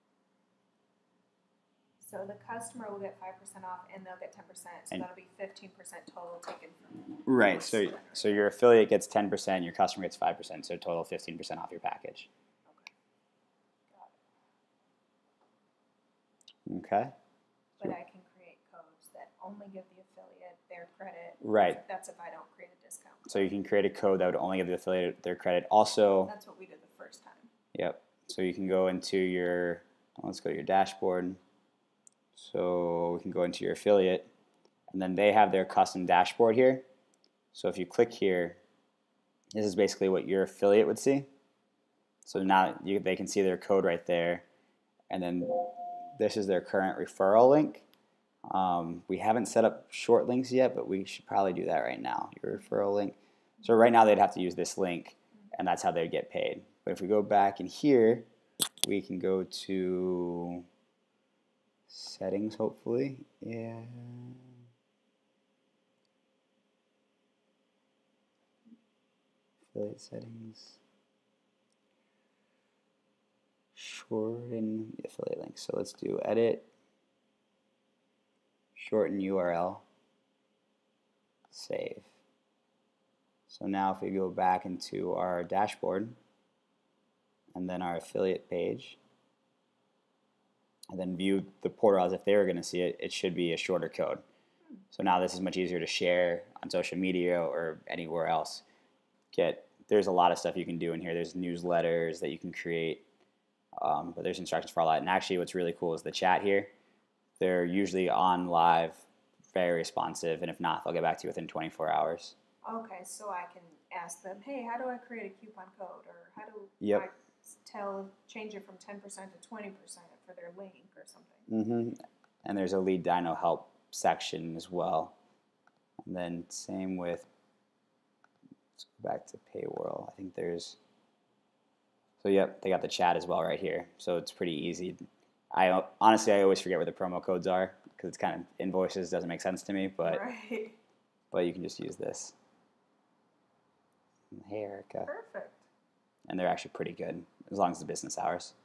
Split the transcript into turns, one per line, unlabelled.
So the customer will get five percent off and they'll get ten percent, so
And-
that'll be fifteen percent total taken from.
Right. So so your affiliate gets 10%, your customer gets 5%, so total 15% off your package. Okay.
But I can create codes that only give the affiliate their credit.
Right.
That's if I don't create a discount.
So you can create a code that would only give the affiliate their credit. Also,
That's what we did the first time.
Yep. So you can go into your, let's go to your dashboard. So we can go into your affiliate, and then they have their custom dashboard here. So if you click here, this is basically what your affiliate would see. So now you, they can see their code right there, and then this is their current referral link. Um, we haven't set up short links yet, but we should probably do that right now. Your referral link. So right now they'd have to use this link, and that's how they'd get paid. But if we go back in here, we can go to settings, hopefully. Yeah. Affiliate settings. Shorten the affiliate link. So let's do edit, shorten URL, save. So now if we go back into our dashboard and then our affiliate page and then view the portal as if they were going to see it, it should be a shorter code. So now this is much easier to share on social media or anywhere else. Get there's a lot of stuff you can do in here. There's newsletters that you can create, um, but there's instructions for all that. And actually, what's really cool is the chat here. They're usually on live, very responsive, and if not, they'll get back to you within 24 hours.
Okay, so I can ask them, hey, how do I create a coupon code, or how do
Yep.
I tell change it from ten percent to twenty percent for their link or something?
Mm-hmm. And there's a LeadDyno help section as well. And then same with, let's go back to PayWhirl. I think there's, so yep, they got the chat as well right here. So it's pretty easy. I honestly, I always forget where the promo codes are because it's kind of invoices doesn't make sense to me, but
right.
but you can just use this. Hey, Erica.
Perfect
and they're actually pretty good as long as the business hours.